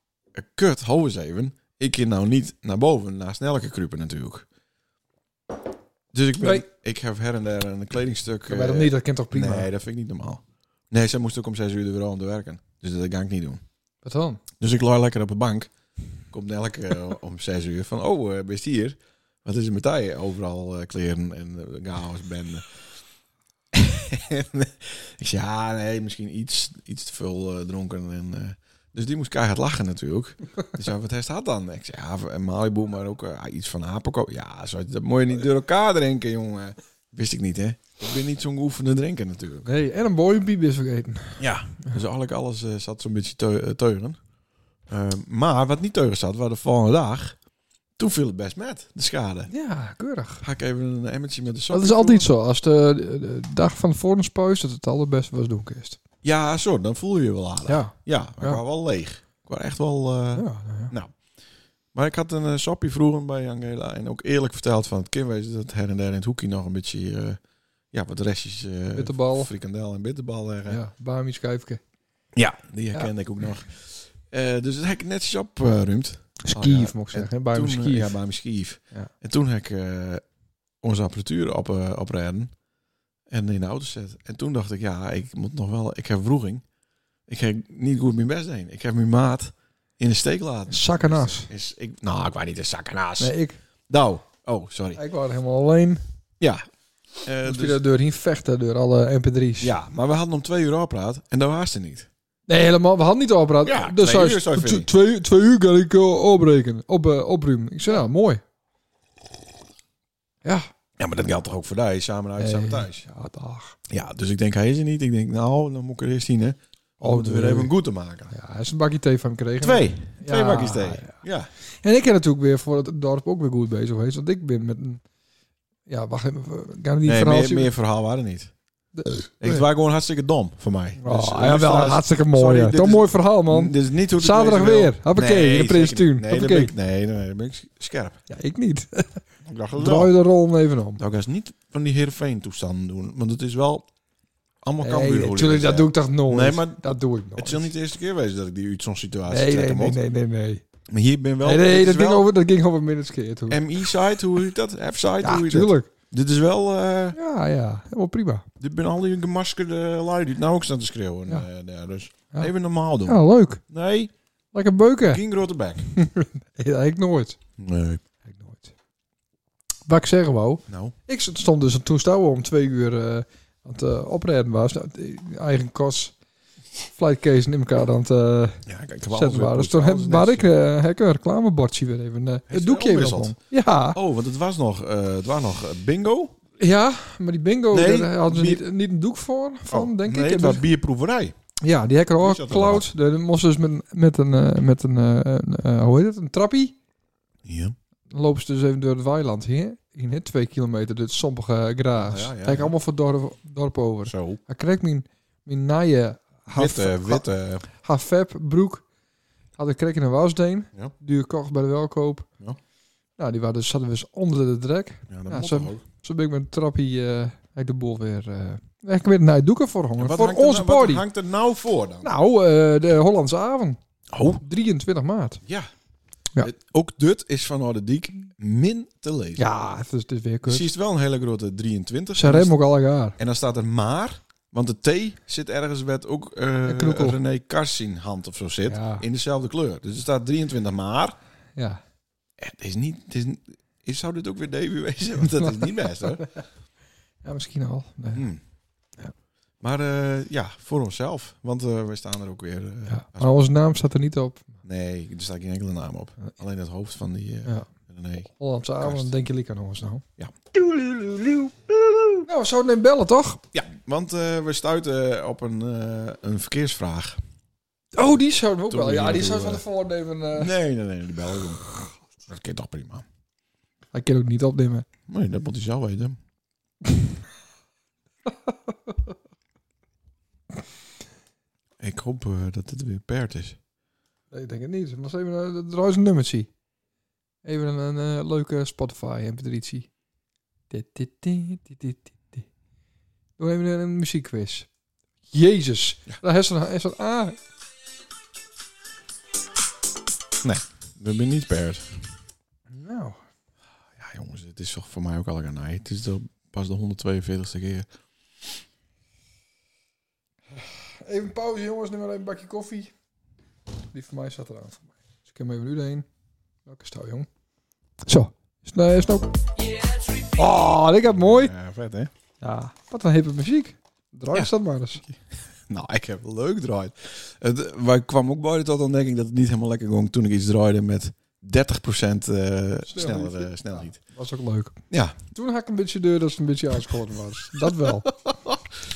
eh, kut, hou eens even. Ik kan nou niet naar boven, naar snelke kruipen natuurlijk. Dus ik, ben, Nee. ik heb her en der een kledingstuk... Ik weet eh, dat niet, dat kind toch prima. Nee, dat vind ik niet normaal. Nee, zij moest ook om 6 uur er weer aan te werken. Dus dat ga ik niet doen. Wat dan? Dus ik lag lekker op de bank. Komt elke eh, om 6 uur van, oh, eh, best hier. Wat is er met jou? Overal eh, kleren en eh, chaos bende. en, eh, ik zei, ja, nee, misschien iets, iets te veel eh, dronken. En, eh, dus die moest keihard lachen natuurlijk. Die zei, wat heeft dat dan? Ik zei, ja, een Malibu, maar ook eh, iets van apenkoop. Ja, zo, dat moet je niet door elkaar drinken, jongen. Wist ik niet, hè. Ik ben niet zo'n geoefende drinker natuurlijk. Nee, en een boy is vergeten. Ja. Dus eigenlijk alles eh, Ehm, zat zo'n beetje teu- eh, teugen. Eh, maar wat niet teugen zat, was de volgende dag. Toen viel het best met, de schade. Ja, keurig. Ga ik even een emmertje met de sok. Dat is altijd zo. Als de, de- de dag van het post dat het allerbeste was doen kerst. Ja, zo, dan voel je je wel aardig. Ja, Ja. maar ik Ja. was wel leeg. Ik was echt wel... eh, ja, nou ja. Maar ik had een eh, soppie vroeger bij Angela en ook eerlijk verteld van het kinwezen dat her en der in het hoekje nog een beetje eh, ja, wat restjes eh, Bitterbal. frikandel en bitterbal liggen. Ja, Oh, Ja, Bami's kijken. die Ja. herkende ik ook nog. Eh, dus dat heb ik netjes opruimd. Skief, Oh, ja. moet ik En zeggen. Bij Toen, eh, skief. Ja, bij mijn skief. Ja. En toen heb ik eh, onze apparatuur op, eh, oprijden en in de auto zet. En toen dacht ik, ja, ik moet nog wel, ik heb vroeging. Ik heb niet goed mijn best heen. Ik heb mijn maat in de steek laten. Zakken as. Is, ik, nou, ik wou niet een zakkenaas. Nee, ik, Nou, oh, sorry. ik was helemaal alleen. Ja. Eh, Moest dus- weer doorheen vechten door alle mp3's. ja, maar we hadden om twee uur oppraat en daar was ze niet. Nee, helemaal. We hadden niet operaat. Ja, dus twee hij uur zou je tw- vinden. twee, twee uur kan ik eh, oprekenen. Op, eh, opruimen. Ik zei, nou, mooi. Ja. Ja, maar dat geldt toch ook voor daar, samen uit, samen thuis. Eh, Ja, dag. Ja, dus ik denk, hij is er niet. Ik denk, nou, dan moet ik er eerst heen, hè. Om Oh, het weer nee. even goed te maken. Ja, hij is een bakje thee van gekregen. Twee. Twee Ja, bakjes thee. Ja. ja. En ik ben natuurlijk weer voor het dorp ook weer goed bezig geweest. Want ik ben met een... Ja, wacht even. we Gaan die Nee, verhaal meer, zien? meer verhaal waren er niet. De- Ik was gewoon hartstikke dom voor mij. Oh, Dus, eh, ja, wel luisteraars, hartstikke sorry, mooi. ja. dit Toch een is- mooi verhaal, man. Dit is niet hoe het Zaterdag lezen wil. weer. Hoppakee, de zeker Prins niet. Tuun. Nee, dan ben Hoppakee. ik, nee, nee, dan ben ik scherp. Ja, ik niet. Ik dacht, dat wel. Draai de rol even om. Nou, ik ga eens niet van die Heerenveen toestanden doen. Want het is wel allemaal Nee, Cambuur natuurlijk, dat doe ik toch nooit. Nee, maar dat doe ik nooit. Het zal niet de eerste keer wezen dat ik die uit zo'n situatie Nee, trek nee, hem nee, op. nee, nee, nee. Maar hier ben wel... nee, nee, dit dat is ging, wel over, dat ging over middelskeer toen. MI-site, hoe heet dat? F-site, hoe Ja, heet tuurlijk. dat? Dit is wel... eh Ja, ja. Helemaal prima. dit ben al die gemaskerde lui die het nou ook staan te schreeuwen. Ja. eh, daar, dus Ja. even normaal doen. Ja, leuk. Nee, Lekker beuken. geen grote bek. Nee, dat heb ik nooit. Nee. Dat heb ik nooit. Wat ik zeggen wou. Nou, Ik stond dus een toestel om twee uur eh, aan het eh, oprijden was. Nou, de- eigen kost. Flightcase in elkaar aan het eh, ja, kijk, zetten waren. Dus toen heb, waar ik, eh heb ik een reclamebordje weer even. eh, Heeft het doekje wel even omwisseld. opgenomen. Ja. Oh, want het was nog, eh, het was nog eh, bingo. ja, maar die bingo, Nee, daar hadden ze bier- niet, niet een doek voor, van, Oh, denk nee, ik. het Dus- was bierproeverij. Ja, die hacker Die ook zat er cloud. De, de moest dus met, met een, eh, met een, eh, een, eh, hoe heet het, een trappie. Ja. Dan lopen ze dus even door het weiland hier. In het twee kilometer, dit sommige graas. Ah, ja, ja, Kijk ja. allemaal voor dorp, dorp over. Zo. Hij kreeg mijn, mijn naaie Witte, witte. hafep broek. Had ik kreeg in een wasdeen. Ja. Duur kocht bij de welkoop. Ja. Nou, die waren dus, zaten dus onder de drek. Ja, dat Ja, moet zo- toch ook. Zo ben ik met een trappie eh, heb ik de boel weer... eh heb ik weer naar het doeken voor En hangen. wat Voor hangt er onze nou- party. Wat hangt er nou voor dan? Nou, eh, de Hollandse avond. Oh. 23 maart. Ja. Ja. Het- ook dit is van Ordediek min te lezen. Ja, het is, het is weer Je kut. ziet wel een hele grote 23. Ze remmen ook alle jaar. En dan staat er maar, want de T zit ergens met ook eh Een knoekel. René Karsin hand of zo zit. Ja. In dezelfde kleur. Dus er staat 23 maar. Ja. Eh, Het is niet... Het is, niet- is- zou dit ook weer debut wezen? Want dat is niet best hoor. ja, misschien al. Nee. Hm. Ja. Maar eh, ja, voor onszelf. Want eh wij staan er ook weer... eh, Ja. als- Maar onze naam staat er niet op. Nee, er staat geen enkele naam op. Nee. Alleen het hoofd van die eh Ja. René. Hollandse avond, Karst. dan denk je lekker aan ons nou. Ja. Nou, we zouden hem bellen, toch? Ja, want eh, we stuiten op een, eh, een verkeersvraag. Oh, die zouden we ook Toen wel. Ja, die die zouden we doe, van tevoren nemen. eh. Nee, nee, nee, die bel ik hem. Dat kan toch prima. Hij kan ook niet opnemen. Nee, dat moet hij zelf weten. ik hoop eh, dat dit weer paard is. Nee, ik denk het niet. Maar eens even een, uh, een nummertje. Even een, een, eh, leuke Spotify petitie. Doe even een, een muziekquiz. Jezus. Daar is een, is een A. We zijn niet paard. Nou. Ja, jongens, het is toch voor mij ook al een nee. Het is toch pas de 142ste keer. Even pauze, jongens. Neem maar even een bakje koffie. Die van mij staat eraan. Voor mij. Dus ik heb hem even nu heen. Welke stel, jong? Zo. Is het, eh, is het ook? Oh, dit gaat mooi. Ja, vet hè? Ja. Wat een hippe muziek. Draai Ja. is dat maar eens. Nou, ik heb leuk draaid. Het, wij kwam ook bij tot de ontdekking dat het niet helemaal lekker ging toen ik iets draaide met 30% eh sneller eh, snelheid. Was ook leuk. Ja, Toen had ik een beetje deur dat ze een beetje aanschoten was. Dat wel.